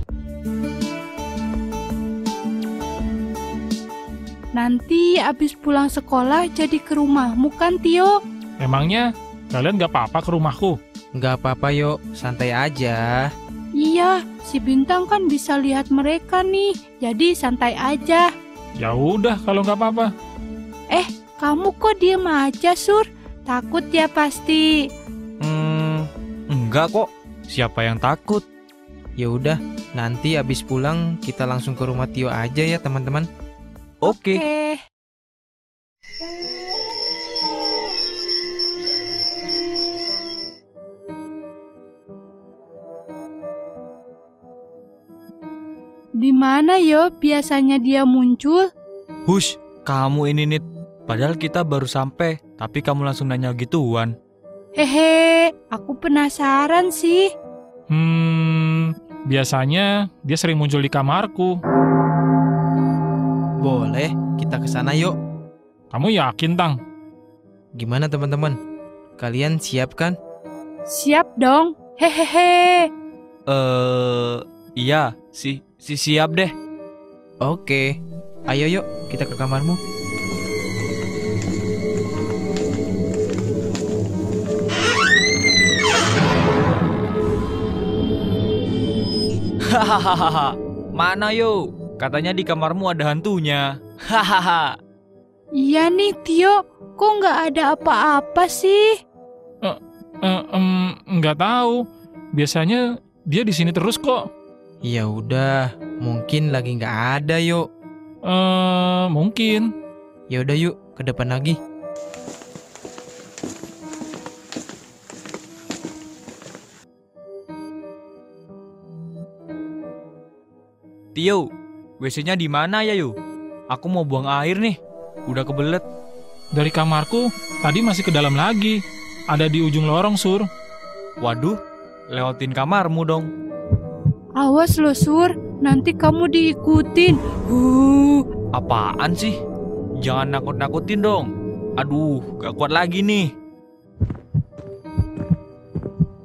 Nanti abis pulang sekolah jadi ke rumahmu kan Tio? Emangnya kalian gak apa-apa ke rumahku? Nggak apa-apa yuk, santai aja. Iya, si Bintang kan bisa lihat mereka nih, jadi santai aja. Ya udah kalau nggak apa-apa. Kamu kok diem aja, Sur? Takut ya pasti. Hmm, enggak kok. Siapa yang takut? Ya udah, nanti abis pulang kita langsung ke rumah Tio aja ya teman-teman. Oke. Eh, Di mana yo biasanya dia muncul? Hush, kamu ini nit. Padahal kita baru sampai, tapi kamu langsung nanya gituan. Hehe, aku penasaran sih. Hmm, biasanya dia sering muncul di kamarku. Boleh, kita ke sana yuk. Kamu yakin, Tang? Gimana teman-teman? Kalian siap kan? Siap dong. Hehehe. Eh, iya, si si siap deh. Oke. Ayo yuk, kita ke kamarmu. Hahaha. Mana yo? Katanya di kamarmu ada hantunya. Hahaha. Iya nih Tio, kok nggak ada apa-apa sih? Eh, em, nggak tahu. Biasanya dia di sini terus kok. Ya udah, mungkin lagi nggak ada yuk. Eh, mungkin. Ya udah yuk, ke depan lagi. Tio, WC-nya di mana ya yo? Aku mau buang air nih. Udah kebelet. Dari kamarku, tadi masih ke dalam lagi. Ada di ujung lorong, Sur. Waduh, lewatin kamarmu dong. Awas lo Sur, nanti kamu diikutin. Uh, Apaan sih? Jangan nakut-nakutin dong. Aduh, gak kuat lagi nih.